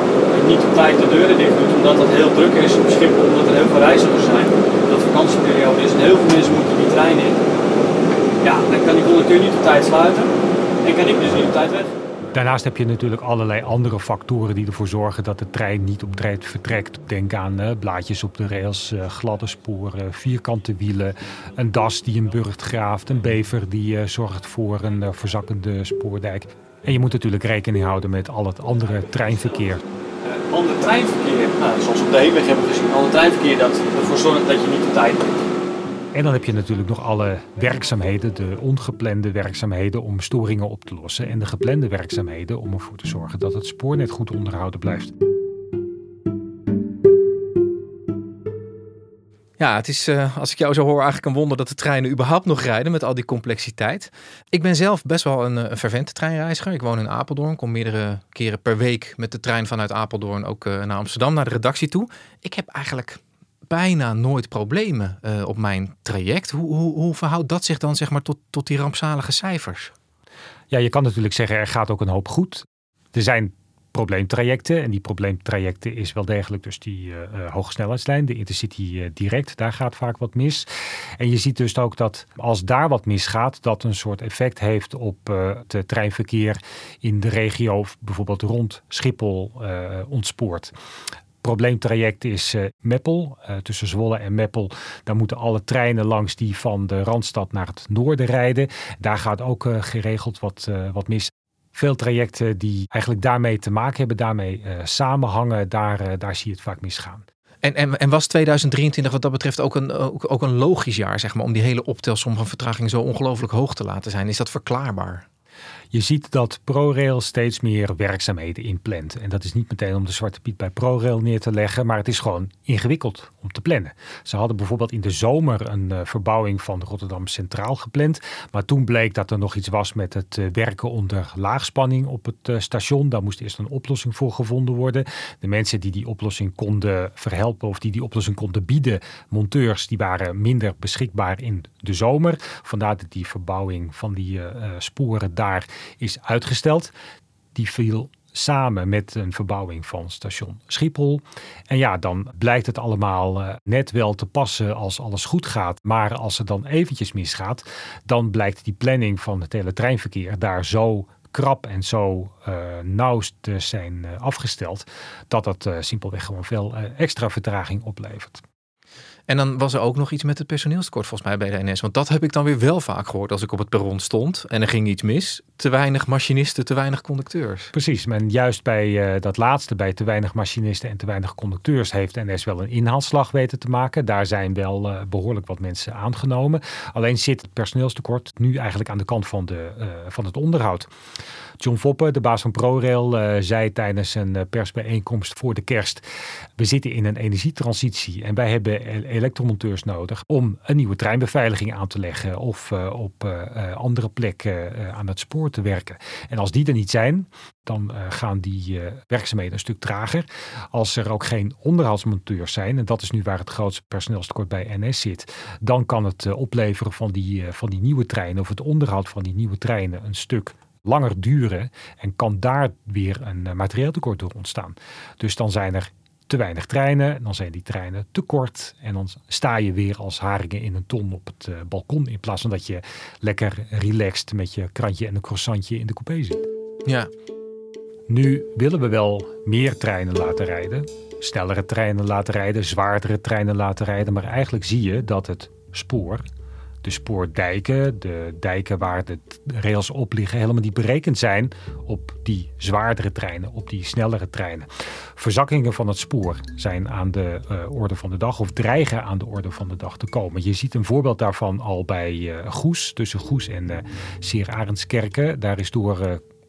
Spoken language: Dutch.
niet op tijd de deuren dicht doet, omdat het heel druk is op omdat er heel veel reizigers zijn, dat vakantieperiode is en heel veel mensen moeten die trein in. Ja, dan kan die conducteur niet op tijd sluiten en kan ik dus niet op tijd weg. Daarnaast heb je natuurlijk allerlei andere factoren die ervoor zorgen dat de trein niet op tijd vertrekt. Denk aan uh, blaadjes op de rails, uh, gladde sporen, vierkante wielen, een das die een burcht graaft, een bever die uh, zorgt voor een verzakkende spoordijk. En je moet natuurlijk rekening houden met al het andere treinverkeer ander treinverkeer, nou, zoals we op de heenweg hebben gezien, ander treinverkeer dat ervoor zorgt dat je niet op tijd bent. En dan heb je natuurlijk nog alle werkzaamheden, de ongeplande werkzaamheden om storingen op te lossen. En de geplande werkzaamheden om ervoor te zorgen dat het spoornet goed onderhouden blijft. Ja, het is, uh, als ik jou zo hoor, eigenlijk een wonder dat de treinen überhaupt nog rijden met al die complexiteit. Ik ben zelf best wel een, een fervente treinreiziger. Ik woon in Apeldoorn, kom meerdere keren per week met de trein vanuit Apeldoorn ook uh, naar Amsterdam, naar de redactie toe. Ik heb eigenlijk bijna nooit problemen uh, op mijn traject. Hoe, hoe, hoe verhoudt dat zich dan zeg maar, tot, tot die rampzalige cijfers? Ja, je kan natuurlijk zeggen, er gaat ook een hoop goed. Er zijn probleemtrajecten. En die probleemtrajecten is wel degelijk dus die uh, hogesnelheidslijn, de Intercity Direct. Daar gaat vaak wat mis. En je ziet dus ook dat als daar wat misgaat, dat een soort effect heeft op het treinverkeer in de regio, bijvoorbeeld rond Schiphol, ontspoort probleemtraject is uh, Meppel. Uh, tussen Zwolle en Meppel. Daar moeten alle treinen langs die van de Randstad naar het noorden rijden. Daar gaat ook uh, geregeld wat, wat mis veel trajecten die eigenlijk daarmee te maken hebben, daarmee samenhangen, daar, daar zie je het vaak misgaan. En, en, en, was 2023 wat dat betreft ook een, ook, ook een logisch jaar, zeg maar, om die hele optelsom van vertraging zo ongelooflijk hoog te laten zijn? Is dat verklaarbaar? Je ziet dat ProRail steeds meer werkzaamheden inplant. En dat is niet meteen om de zwarte piet bij ProRail neer te leggen, maar het is gewoon ingewikkeld om te plannen. Ze hadden bijvoorbeeld in de zomer een uh, verbouwing van Rotterdam Centraal gepland. Maar toen bleek dat er nog iets was met het uh, werken onder laagspanning op het uh, station. Daar moest eerst een oplossing voor gevonden worden. De mensen die die oplossing konden verhelpen of die die oplossing konden bieden, monteurs, die waren minder beschikbaar in de zomer. Vandaar dat die verbouwing van die sporen daar is uitgesteld. Die viel samen met een verbouwing van station Schiphol. En ja, dan blijkt het allemaal uh, net wel te passen als alles goed gaat. Maar als het dan eventjes misgaat, dan blijkt die planning van het hele treinverkeer daar zo krap en zo uh, nauw te zijn uh, afgesteld, dat dat simpelweg gewoon veel extra vertraging oplevert. En dan was er ook nog iets met het personeelstekort volgens mij bij de NS. Want dat heb ik dan weer wel vaak gehoord als ik op het perron stond en er ging iets mis. Te weinig machinisten, te weinig conducteurs. Precies, en juist bij uh, dat laatste, bij te weinig machinisten en te weinig conducteurs, heeft NS wel een inhaalslag weten te maken. Daar zijn wel uh, behoorlijk wat mensen aangenomen. Alleen zit het personeelstekort nu eigenlijk aan de kant van, de, uh, van het onderhoud. John Voppe, de baas van ProRail, zei tijdens een persbijeenkomst voor de kerst: We zitten in een energietransitie en wij hebben elektromonteurs nodig om een nieuwe treinbeveiliging aan te leggen of uh, op andere plekken aan het spoor te werken. En als die er niet zijn, dan gaan die werkzaamheden een stuk trager. Als er ook geen onderhoudsmonteurs zijn, en dat is nu waar het grootste personeelstekort bij NS zit, dan kan het opleveren van die, van die nieuwe treinen of het onderhoud van die nieuwe treinen een stuk langer duren en kan daar weer een materieeltekort door ontstaan. Dus dan zijn er te weinig treinen, dan zijn die treinen te kort en dan sta je weer als haringen in een ton op het uh, balkon in plaats van dat je lekker relaxed met je krantje en een croissantje in de coupé zit. Ja. Nu willen we wel meer treinen laten rijden, snellere treinen laten rijden, zwaardere treinen laten rijden, maar eigenlijk zie je dat het spoor de spoordijken, de dijken waar de rails op liggen, helemaal niet berekend zijn op die zwaardere treinen, op die snellere treinen. Verzakkingen van het spoor zijn aan de uh, orde van de dag of dreigen aan de orde van de dag te komen. Je ziet een voorbeeld daarvan al bij uh, Goes, tussen Goes en uh, Seer Arendskerken. Daar is door